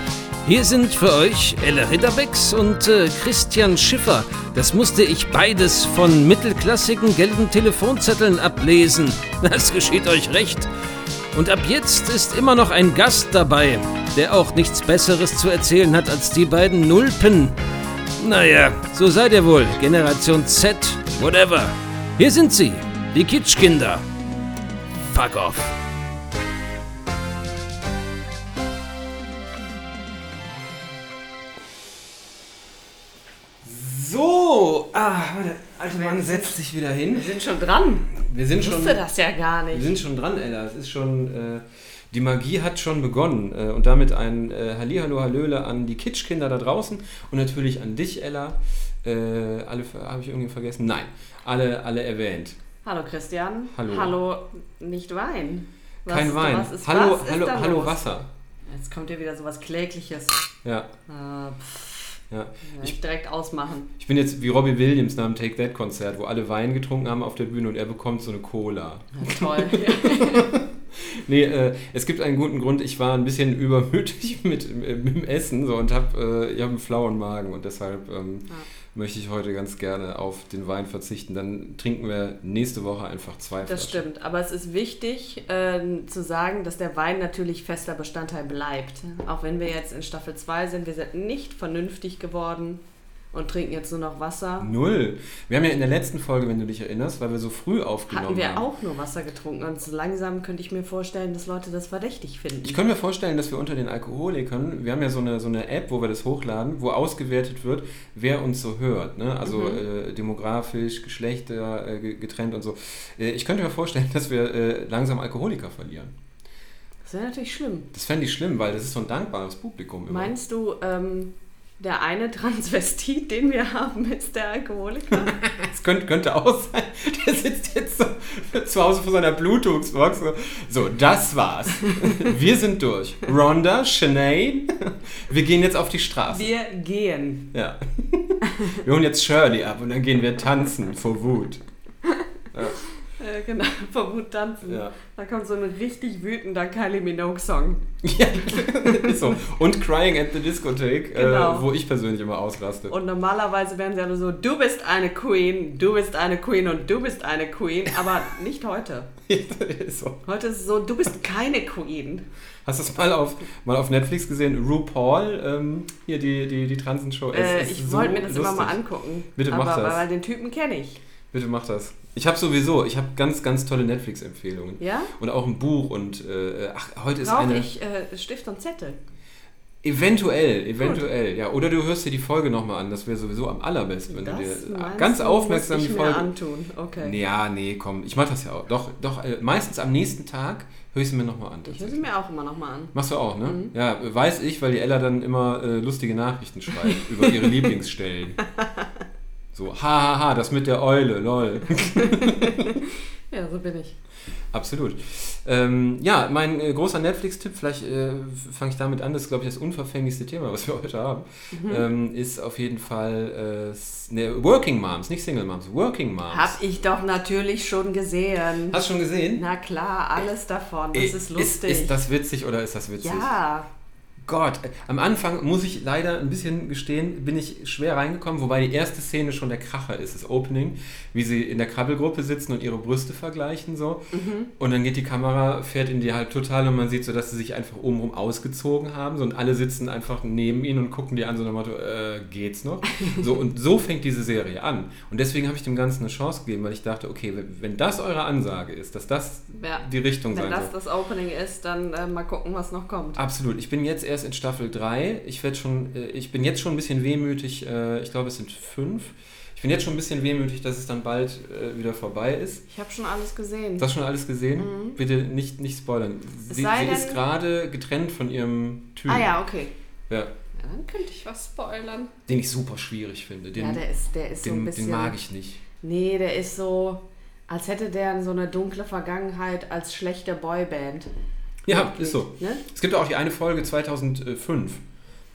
Hier sind für euch Elle Ridderbecks und äh, Christian Schiffer. Das musste ich beides von mittelklassigen gelben Telefonzetteln ablesen. Das geschieht euch recht. Und ab jetzt ist immer noch ein Gast dabei, der auch nichts Besseres zu erzählen hat als die beiden Nulpen. Naja, so seid ihr wohl, Generation Z, whatever. Hier sind sie, die Kitschkinder. Fuck off. So, ah, der alte Mann setzt sich wieder hin. Wir sind schon dran. Wir sind Ich schon, wusste das ja gar wir nicht. sind schon dran, Ella. Es ist schon, äh, die Magie hat schon begonnen. Äh, und damit ein äh, Hallihallo, Hallöle an die Kitschkinder da draußen und natürlich an dich, Ella. Äh, alle habe ich irgendwie vergessen? Nein, alle, alle erwähnt. Hallo Christian. Hallo. Hallo, nicht Wein. Was- Kein Wein. Was ist, hallo, was ist hallo, da hallo los? Wasser. Jetzt kommt hier wieder sowas Klägliches. Ja, Äh, pff, ja. ja, Ich, ich direkt ausmachen. ich bin jetzt wie Robbie Williams nach dem Take That Konzert, wo alle Wein getrunken haben auf der Bühne und er bekommt so eine Cola. Ja, toll. Nee, äh, es gibt einen guten Grund. Ich war ein bisschen übermütig mit, äh, mit dem Essen so, und habe äh, ich hab einen flauen Magen und deshalb ähm, Ja. möchte ich heute ganz gerne auf den Wein verzichten. Dann trinken wir nächste Woche einfach zwei Das stimmt. Aber es ist wichtig ähm, zu sagen, dass der Wein natürlich fester Bestandteil bleibt. Auch wenn wir jetzt in Staffel 2 sind, wir sind nicht vernünftig geworden und trinken jetzt nur noch Wasser. Null. Wir haben ja in der letzten Folge, wenn du dich erinnerst, weil wir so früh aufgenommen Hatten wir haben. auch nur Wasser getrunken und so langsam könnte ich mir vorstellen, dass Leute das verdächtig finden. Ich könnte mir vorstellen, dass wir unter den Alkoholikern, wir haben ja so eine, so eine App, wo wir das hochladen, wo ausgewertet wird, wer uns so hört. Ne? Also äh, demografisch, Geschlechter äh, ge- getrennt und so. Äh, ich könnte mir vorstellen, dass wir äh, langsam Alkoholiker verlieren. das wäre natürlich schlimm. Das fände ich schlimm, weil das ist so ein dankbares Publikum. Immer. Meinst du, ähm, der eine Transvestit, den wir haben, ist der Alkoholiker? Das könnte, könnte auch sein. Der sitzt jetzt so zu Hause vor seiner Blutungsbox. So, so das war's. Wir sind durch. Rhonda, Sinead, wir gehen jetzt auf die Straße. wir gehen. Ja. Wir holen jetzt Shirley ab und dann gehen wir tanzen vor Wut. Äh, genau, vor Wut tanzen. Ja. Da kommt so ein richtig wütender Kylie Minogue-Song. Ja, ist so. Und Crying at the Discotheque, äh, Genau. wo ich persönlich immer ausraste. Und normalerweise wären sie alle so, du bist eine Queen, du bist eine Queen und du bist eine Queen, aber nicht heute. ist so. Heute ist es so, du bist keine Queen. Hast du es mal auf, mal auf Netflix gesehen? RuPaul, ähm, hier die, die, die Transenshow. Es Äh, ist ich so wollte mir das immer lustig. mal angucken. Bitte mach aber, das. Weil den Typen kenne ich. Bitte mach das. Ich habe sowieso, ich habe ganz, ganz tolle Netflix-Empfehlungen. Ja? Und auch ein Buch und äh, ach, heute ist Brauche eine. ich äh, Stift und Zettel. Eventuell, eventuell, ja. Oder du hörst dir die Folge nochmal an, das wäre sowieso am allerbesten, wenn Das du dir äh, meinst ganz du, aufmerksam muss die ich Folge. Mir antun. Okay. Nee, Ja, nee, komm, ich mach das ja auch. Doch, doch, äh, meistens am nächsten Tag höre ich sie mir nochmal an. Ich höre sie tatsächlich. mir Mhm. auch immer nochmal an. Machst du auch, ne? Ja, äh, weiß ich, weil die Ella dann immer äh, lustige Nachrichten schreibt über ihre Lieblingsstellen. So, hahaha, ha, ha, das mit der Eule, lol. Ja, so bin ich. Absolut. Ähm, ja, mein äh, großer Netflix-Tipp, vielleicht äh, fange ich damit an, das ist, glaube ich, das unverfänglichste Thema, was wir heute haben, Mhm. ähm, ist auf jeden Fall äh, s- ne, Working Moms, nicht Single Moms, Working Moms. Hab ich doch natürlich schon gesehen. Hast du schon gesehen? Na klar, alles davon. Das Ey, ist lustig. Äh, Ist, das witzig oder ist das witzig? ja, Gott, äh, am Anfang muss ich leider ein bisschen gestehen, bin ich schwer reingekommen, wobei die erste Szene schon der Kracher ist, das Opening, wie sie in der Krabbelgruppe sitzen und ihre Brüste vergleichen so. Mhm. Und dann geht die Kamera, fährt in die Halbtotale und man sieht so, dass sie sich einfach obenrum ausgezogen haben so, und alle sitzen einfach neben ihnen und gucken die an, so nach dem Motto, äh, geht's noch? So, und so fängt diese Serie an. Und deswegen habe ich dem Ganzen eine Chance gegeben, weil ich dachte, okay, wenn, wenn das eure Ansage ist, dass das Ja. die Richtung wenn sein soll. das das Opening ist, dann äh, mal gucken, was noch kommt. Absolut. Ich bin jetzt erst in Staffel 3. Ich, werd schon, äh, ich bin jetzt schon ein bisschen wehmütig. äh, Ich glaube, es sind fünf. Ich bin jetzt schon ein bisschen wehmütig, dass es dann bald äh, wieder vorbei ist. Ich habe schon alles gesehen. Hast du schon alles gesehen? Bitte nicht, nicht spoilern. Mhm. Es Sie, sei sie denn- ist gerade getrennt von ihrem Typen, ah ja, okay. Ja, Ja, dann könnte ich was spoilern. den ich super schwierig finde. Den, ja, der ist, der ist so ein den, bisschen. den mag ich nicht. Nee, der ist so, als hätte der so eine dunkle Vergangenheit als schlechte Boyband. Ja, ist so. Ne? Es gibt auch die eine Folge 2005.